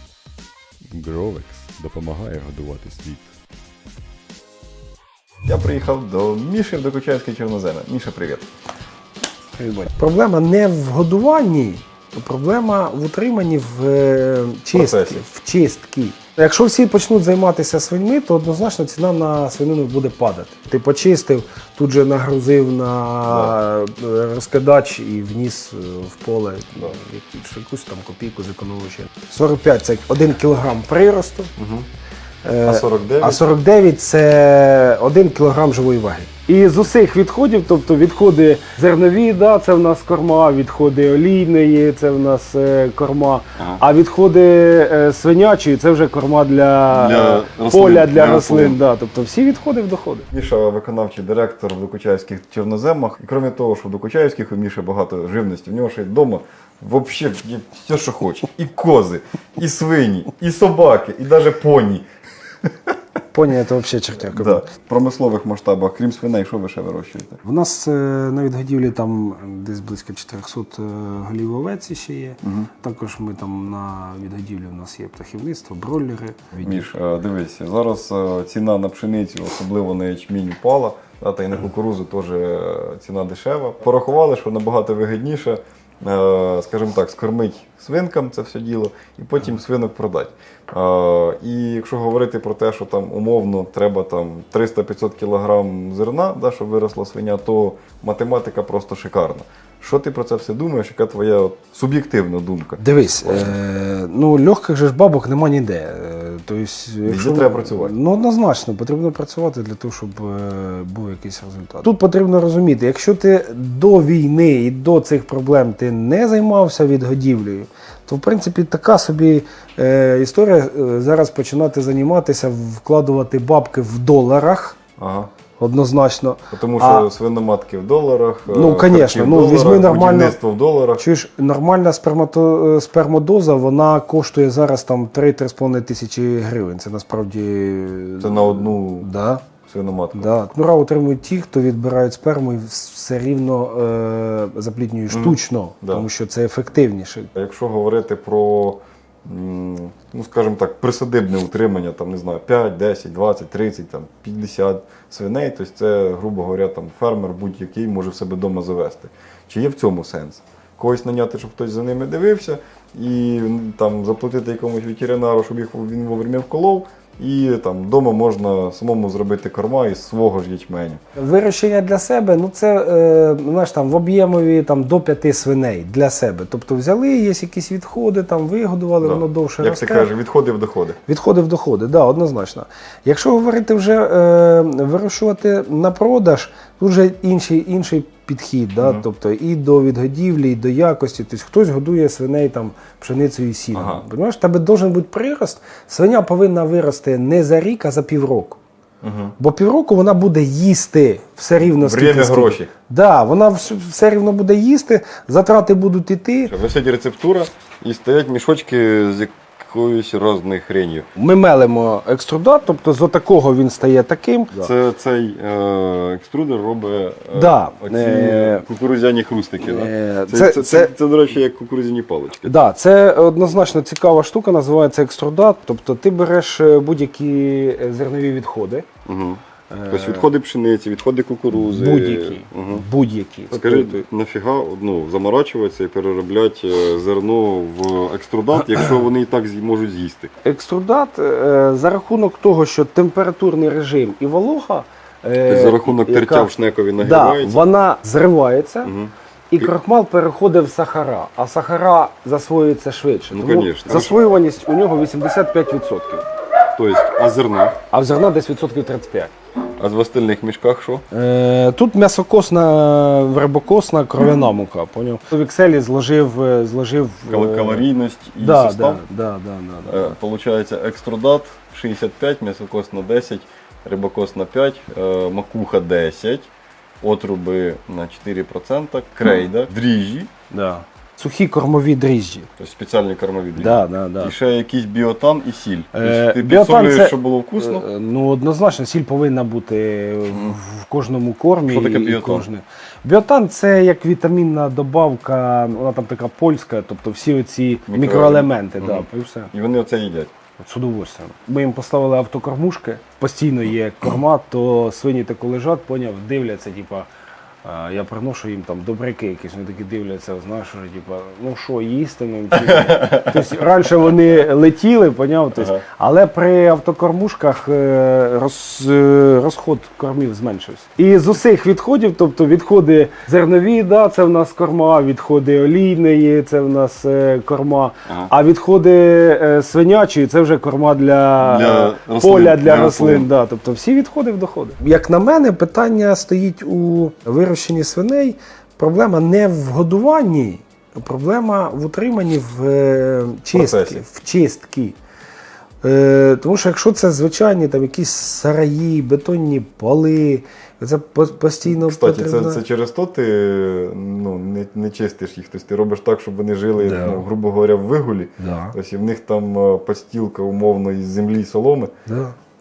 Гровекс допомагає годувати світ. Я приїхав до Міші в Докучаївській Чорноземи. Міша, привіт. Проблема не в годуванні, проблема в утриманні в е, чистці. В чистки. Якщо всі почнуть займатися свиньми, то однозначно ціна на свинину буде падати. Ти почистив, тут же нагрузив на е, розкидач і вніс е, в поле Да. якусь- там копійку зекономивши. 45 це 1 кг приросту. Угу. Е, А 49? а 49 це 1 кг живої ваги. І з усіх відходів, тобто відходи зернові, да, це в нас корма, відходи олійної, це в нас е, корма, Ага. а відходи е, свинячої це вже корма для, Для е, рослин, поля, для, для рослин. рослин. Да, тобто всі відходи в доходи. Міша виконавчий директор в Докучаївських чорноземах. І крім того, що в Докучаївських у Міші багато живності, в нього ще й вдома взагалі все, що хоче. І кози, і свині, і собаки, і навіть поні. Поні, це взагалі чертяка. Да. В промислових масштабах, крім свиней, що ви ще вирощуєте? У нас е, на відгодівлі там десь близько 400 е, голів овець ще є. Також ми там на відгодівлі у нас є птахівництво, бройлери. Міш, е, дивись, зараз е, ціна на пшеницю, особливо на ячмінь, впала, да, та й на кукурузу теж ціна дешева. Порахували, що набагато вигідніше, скажімо так, скормить свинкам це все діло і потім свинок продати. Е, І якщо говорити про те, що там умовно треба там 300-500 кг зерна, да, щоб виросла свиня, то математика просто шикарна. Що ти про це все думаєш? Яка твоя от, суб'єктивна думка? Дивись, е, ну легких же ж бабок нема ніде. Тобто, якщо- треба працювати. Ну однозначно, потрібно працювати для того, щоб е, був якийсь результат. Тут потрібно розуміти, якщо ти до війни і до цих проблем ти не займався відгодівлею, то в принципі така собі е, історія е, зараз починати займатися, вкладувати бабки в доларах. Ага. Однозначно. Тому що А- свиноматки в доларах, е, Ну, харчі конечно, в ну, доларах, візьми нормально- в доларах. Чуєш, нормальна спермато, е, спермодоза, вона коштує зараз там 3-3,5 тисячі гривень. Це насправді. Це на одну Да, свиноматку. да. Кнура отримують ті, хто відбирають сперму і все рівно е, запліднюють штучно, да. тому що це ефективніше. А Якщо говорити про, ну скажімо так, присадибне утримання, там не знаю, 5, 10, 20, 30, там 50 свиней, то це, грубо говоря, там фермер будь-який може в себе вдома завести. Чи є в цьому сенс? Когось наняти, щоб хтось за ними дивився, і там заплатити якомусь ветеринару, щоб їх він вовремя вколов, і там вдома можна самому зробити корма із свого ж ячменю. Вирощення для себе, ну це е, знаєш, там в об'ємові там, до 5 свиней для себе. Тобто взяли, є якісь відходи, там вигодували, Да. воно довше Як росте. ти кажеш, відходи в доходи. Відходи в доходи, да, однозначно. Якщо говорити вже е, вирощувати на продаж, тут вже інший, інший підхід, да, тобто і до відгодівлі, і до якості. Тобто хтось годує свиней там пшеницею і сіном. Ага. Понимаєш, тебе должен бути прирост. Свиня повинна вирости не за рік, а за півроку. Угу. Бо півроку вона буде їсти все рівно Время, гроші. Да, вона все рівно буде їсти, затрати будуть іти. Висить рецептура і стоять мішочки з якоюсь розною хренью. Ми мелимо екструдат, тобто з отакого він стає таким. Це цей е, екструдер робить е, Да, оці е, кукурудзяні хрустики. е, да? це, це- це, це, це- це, до речі, як кукурудзяні палички. Да, це однозначно цікава штука, називається екструдат. Тобто ти береш е, будь-які е, зернові відходи, Угу. Тобто відходи пшениці, відходи кукурузи. будь-які. Угу. будь-які. Скажи, нафіга ну, заморачуватися і переробляти е, зерно в екструдат, якщо вони і так можуть з'їсти. Екструдат е, за рахунок того, що температурний режим і волога. е, Тобто за рахунок тертя в шнекові да, вона зривається. Угу. І крахмал переходить в сахара, а сахара засвоюється швидше. Ну, Тому конечно. засвоюваність у нього 85%, Тобто, а зерна? а в зерна десь відсотків 35%. А в остальних мішках що? Е, тут м'ясокосна, вербокосна, кров'яна мука, поняв? В Excel зложив, е, зложив е, Кал- Калорійність і да, состав? Да, да, да, да, да. Е, Получається екструдат 65, м'ясокос на 10, рибокос на 5, е, макуха 10, отруби на 4%, крейда, дріжджі, Да. Сухі кормові дріжджі. тобто спеціальні кормові дріжджі. Да, да, да. І ще якийсь біотан і сіль. Е, Тобто ти біотан підсолюєш, це- щоб було вкусно. Е, Ну, однозначно, сіль повинна бути в- в кожному кормі. Що таке і біотан? кожне. Біотан це як вітамінна добавка, вона там така польська, тобто всі оці Мікроелементи. мікроелементи. Мгм. Да, і все. І вони оце їдять. От З удовольствием. Ми їм поставили автокормушки, постійно є корма, то свині тако лежать, поняв, дивляться, типа. А, Я приношу їм там добряки якісь, вони такі дивляться, знаєш, що, типа, ну що, їсти нам чи? Тобто раніше вони летіли, поняв, тобто, Ага. але при автокормушках е, роз, е, розход кормів зменшився. І з усіх відходів, тобто відходи зернові, да, це в нас корма, відходи олійної, це в нас е, корма, Ага. а відходи е, свинячої це вже корма для, Для е, рослин, поля, для, для рослин. рослин. Да, тобто всі відходи в доходи. Як на мене, питання стоїть у вирощенні свиней. Проблема не в годуванні, проблема в утриманні в е, чистки. В чистки. Е, тому що якщо це звичайні там, якісь сараї, бетонні поли, це постійно Кстати, це, потрібно- це через то ти ну, не, не чистиш їх. Тобто ти робиш так, щоб вони жили, Да. ну, грубо говоря, в вигулі. Да. Тобто і в них там е, постілка умовно із землі і соломи. Да.